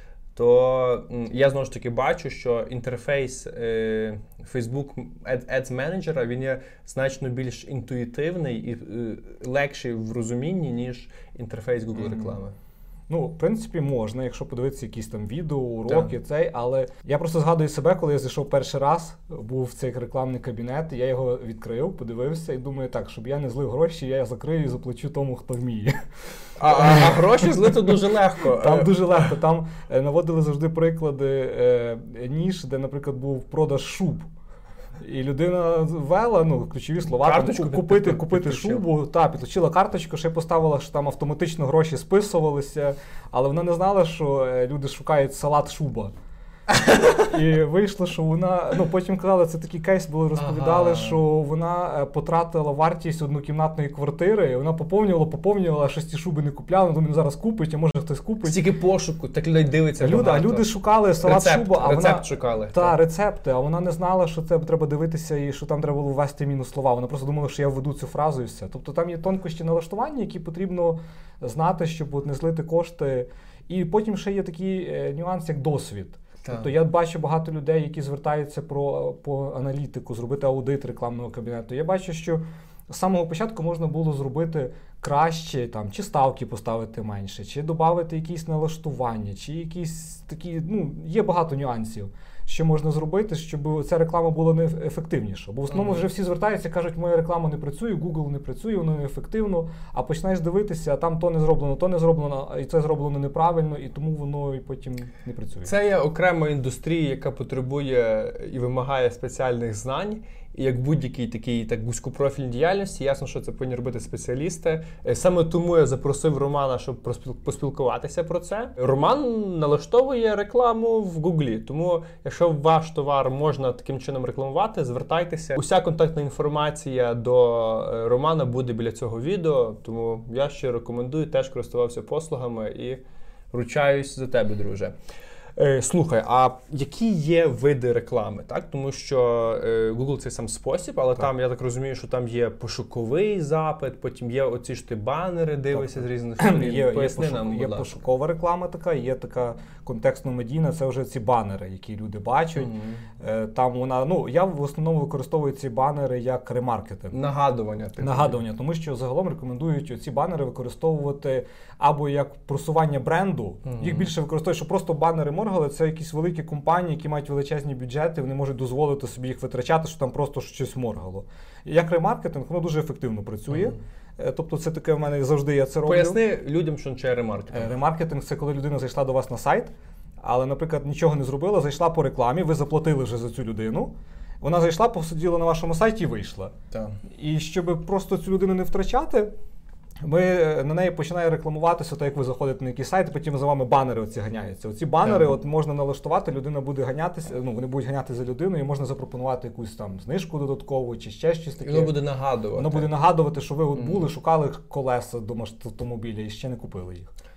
то я знову ж таки бачу, що інтерфейс е, Facebook Ad- Ads Manager, він є значно більш інтуїтивний і е, легший в розумінні, ніж інтерфейс Google реклами. Ну, в принципі, можна, якщо подивитися якісь там відео, уроки, цей, але я просто згадую себе, коли я зайшов перший раз, був цей рекламний кабінет, я його відкрив, подивився і думаю, так, щоб я не злив гроші, я закрию і заплачу тому, хто вміє. А, а, а гроші злити дуже легко. Там дуже легко. Там е, наводили завжди приклади е, ніж, де, наприклад, був продаж шуб. І людина ввела ну, ключові слова, Карточку там, купити, купити шубу, та, підключила карточку, ще поставила, що там автоматично гроші списувалися, але вона не знала, що е, люди шукають салат шуба. І вийшло, що вона. Ну потім казали, це такий кейс, були розповідали, Ага. що вона е, потратила вартість однокімнатної квартири, і вона поповнювала, поповнювала, а щось ті шуби не купляла. Думаю, зараз купить, а може хтось купить. Стільки пошуку, так людей дивиться. Люди, а багато. люди шукали салат рецепт, шуба, а рецепт вона шукали. та рецепти, а вона не знала, що це треба дивитися і що там треба було ввести мінус слова. Вона просто думала, що я введу цю фразу і все. Тобто там є тонкощі налаштування, які потрібно знати, щоб от не злити кошти. І потім ще є такий е, нюанс, як досвід. Тобто я бачу багато людей, які звертаються про по аналітику, зробити аудит рекламного кабінету. Я бачу, що з самого початку можна було зробити краще, там, чи ставки поставити менше, чи додати якісь налаштування, чи якісь такі. Ну, є багато нюансів, що можна зробити, щоб ця реклама була не ефективніша. Бо в основному вже всі звертаються, кажуть, моя реклама не працює, Google не працює, воно не ефективно. А починаєш дивитися, а там то не зроблено, то не зроблено, і це зроблено неправильно, і тому воно і потім не працює. Це є окрема індустрія, яка потребує і вимагає спеціальних знань. І як будь-якій такій так вузькопрофільній діяльності, ясно, що це повинні робити спеціалісти. Е, Саме тому я запросив Романа, щоб поспілкуватися про це. Роман налаштовує рекламу в Гуглі. Тому, якщо ваш товар можна таким чином рекламувати, звертайтеся. Уся контактна інформація до е, Романа буде біля цього відео. Тому я ще рекомендую, теж користувався послугами і ручаюсь за тебе, друже. Е, слухай, а які є види реклами? Так? Тому що е, Google це сам спосіб, але Так. там, я так розумію, що там є пошуковий запит, потім є оці ж ти банери, дивишся з різних сторін. Є, є, Поясни пошук- нам, є пошукова реклама така, є така контекстно-медійна, це вже ці банери, які люди бачать. Е, Там вона, ну я в основному використовую ці банери як ремаркетинг. Нагадування. типу. Нагадування, тому що загалом рекомендують ці банери використовувати або як просування бренду. Мгм. Їх більше використовують, що просто банери моргали. Це якісь великі компанії, які мають величезні бюджети, вони можуть дозволити собі їх витрачати, що там просто щось моргало. Як ремаркетинг, воно дуже ефективно працює. Е, Тобто, це таке в мене завжди я це роблю. Поясни людям, що це ремаркетинг. Е, Ремаркетинг це коли людина зайшла до вас на сайт, але, наприклад, нічого не зробила, зайшла по рекламі, ви заплатили вже за цю людину. Вона зайшла, посиділа на вашому сайті і вийшла. Так. І щоб просто цю людину не втрачати, ми е, на неї починає рекламуватися, так як ви заходите на якийсь сайт, потім за вами банери оці ганяються. Оці банери Так. от можна налаштувати, людина буде ганятися, ну вони будуть ганяти за людиною, і можна запропонувати якусь там знижку додаткову чи ще щось І таке. воно буде нагадувати. Воно буде нагадувати, що ви от були, шукали колеса до автомобіля і ще не купили їх.